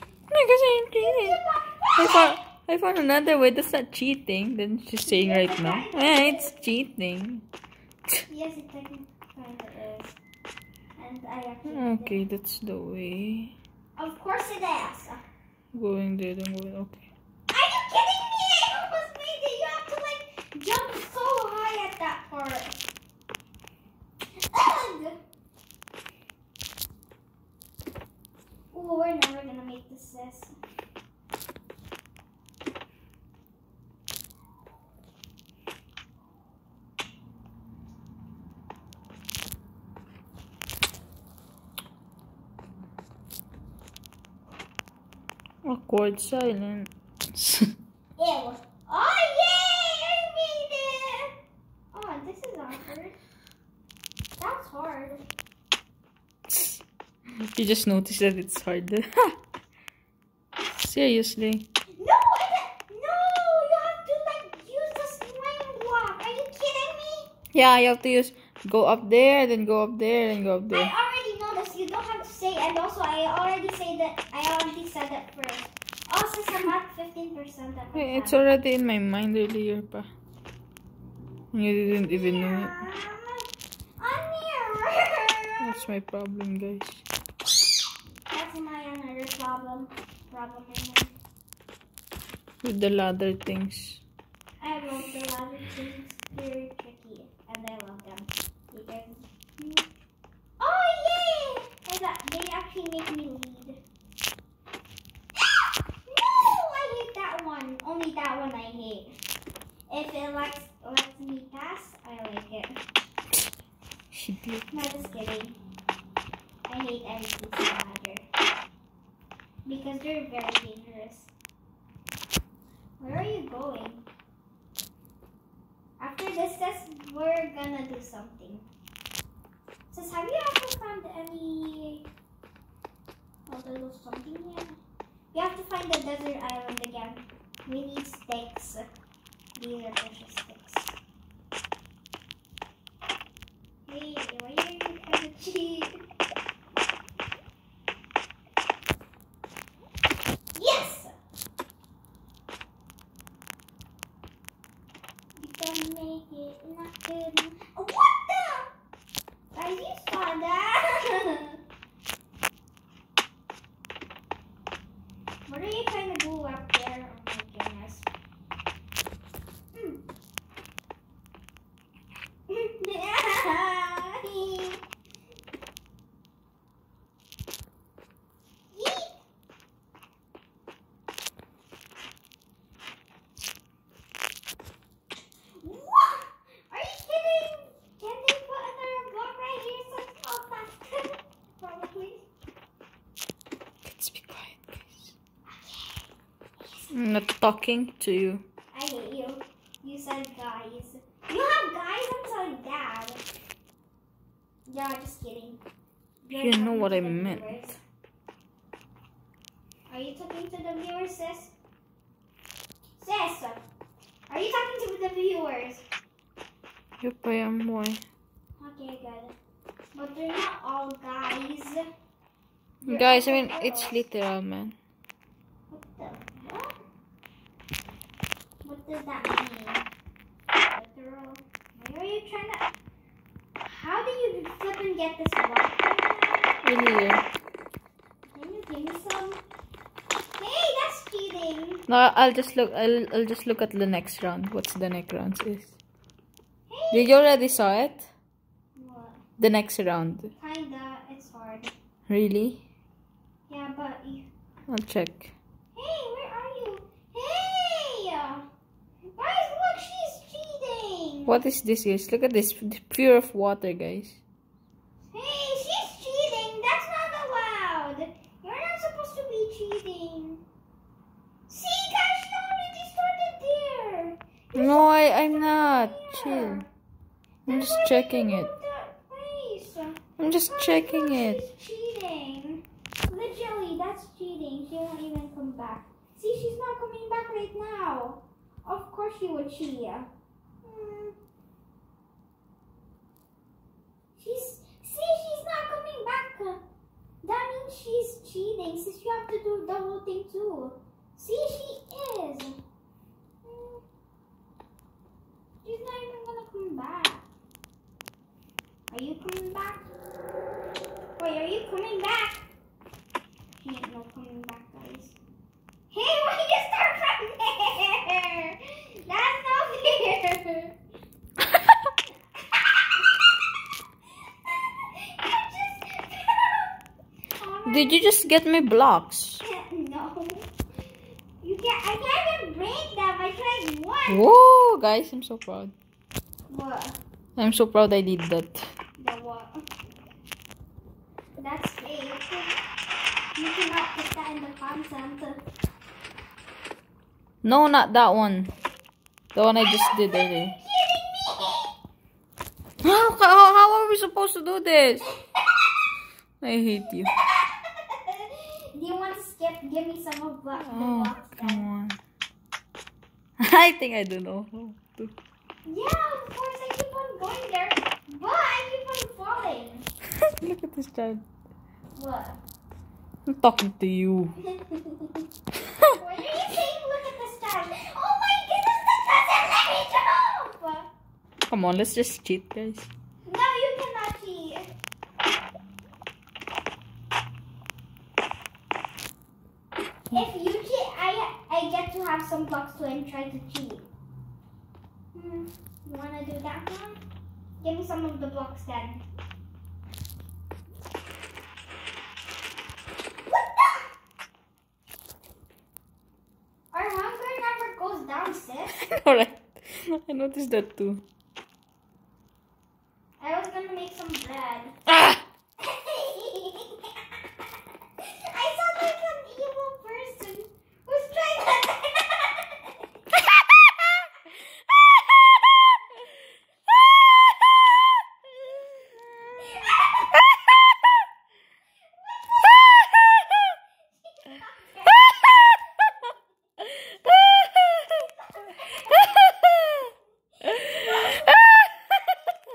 Because I'm cheating. I found, I found another way. That's not cheating. Then she's saying right now, Yeah, it's cheating. Yes, it technically kind of is. And I actually. Okay, that's the way. Of course it is. Going there, then going. Okay. Are you kidding me? I almost made it. You have to like jump so high at that part. Ugh. Ooh, we're never gonna make this, sis. Awkward silence. Ew. Oh, yay! I made it! Oh, this is awkward. That's hard. you just noticed that it's hard. Seriously. No, no! You have to like use the slime block. Are you kidding me? Yeah, you have to use go up there, then go up there, then go up there. I already know this. You don't have to say. And also, I already say that. I already said that first. Also, I'm at fifteen percent Hey, it's already in my mind earlier pa. You didn't even know it. That's my problem, guys. That's my another problem. Problem With the ladder things. I love the ladder things. Very tricky, and I love them because. Oh yay! I got, they actually make me lead. No, I hate that one. Only that one I hate. If it lets lets me pass, I like it. She did. No, just kidding. I hate everything ladder. Because they're very dangerous. Where are you going? After this test, we're gonna do something. Says, have you ever found any other little something here? You have to find the desert island again. We need sticks. These are precious sticks. Hey, why are you trying to cheat? Yes! You can make it not good. Oh, what the? Guys, you saw that? what are you trying to do up there? Oh my goodness. Hmm. yeah. Yeet. What? Are you kidding? Can they put another block right here so it's all faster? Probably. Let's be quiet, guys. I'm not talking to you. I hate you. You said guys. You have guys? I'm dad. Yeah, just kidding. You're You know what I meant. viewers. Are you talking to the viewers, sis? Sis! Are you talking to the viewers? Yep, I am. Why? Okay, good. But they're not all guys. They're Guys, I mean, it's literal, man. What the what? What does that mean? Why are you trying to? How do you flip and get this block? Really? Can you give me some? Hey, that's cheating. No, I'll just look. I'll, I'll just look at the next round. What's the next round is? Hey. Did you already saw it? What? The next round. Kinda. It's hard. Really? Yeah, but. I'll check. Hey, where are you? Hey! Guys, look, she's cheating. What is this, guys? Look at this. Pure of water, guys. Hey, she's cheating. That's not allowed. You're not supposed to be cheating. See, guys, she already started there. You're No, I, I'm not. Chill. I'm just checking it. move that place? I'm just Guys, checking it. She's cheating. Literally, that's cheating. She won't even come back. See, she's not coming back right now. Of course she would cheat. Hmm. She's see, she's not coming back. That means she's cheating. Since you have to do the whole thing too. See, she is. Hmm. She's not even gonna come back. Are you coming back? Wait, are you coming back? She ain't no coming back, guys. Hey, why you start from there? That's not fair. Did you just get me blocks? No. You can't. I can't even break them. I tried once. Whoa, guys, I'm so proud. What? I'm so proud I did that. The what? That's fake. You cannot put that in the content. No, not that one. The one I just did earlier. kidding me? How, how, how are we supposed to do this? I hate you. Do you want to skip? Give me some of the, the Oh, blocks then. come on. I think I don't know how to. Yeah, of course. I keep on going there, but I keep on falling. Look at this child. What? I'm talking to you. what are you saying? Look at this. Oh my goodness, that doesn't let me jump. Come on, let's just cheat, guys. No, you cannot cheat. If you cheat, I I get to have some blocks too and try to cheat. Hmm. You wanna do that one? Give me some of the blocks then. What the? Our hunger never goes down, sis. Alright. I noticed that too. I was gonna make some bread. Ah! I sound like an evil person who's trying to.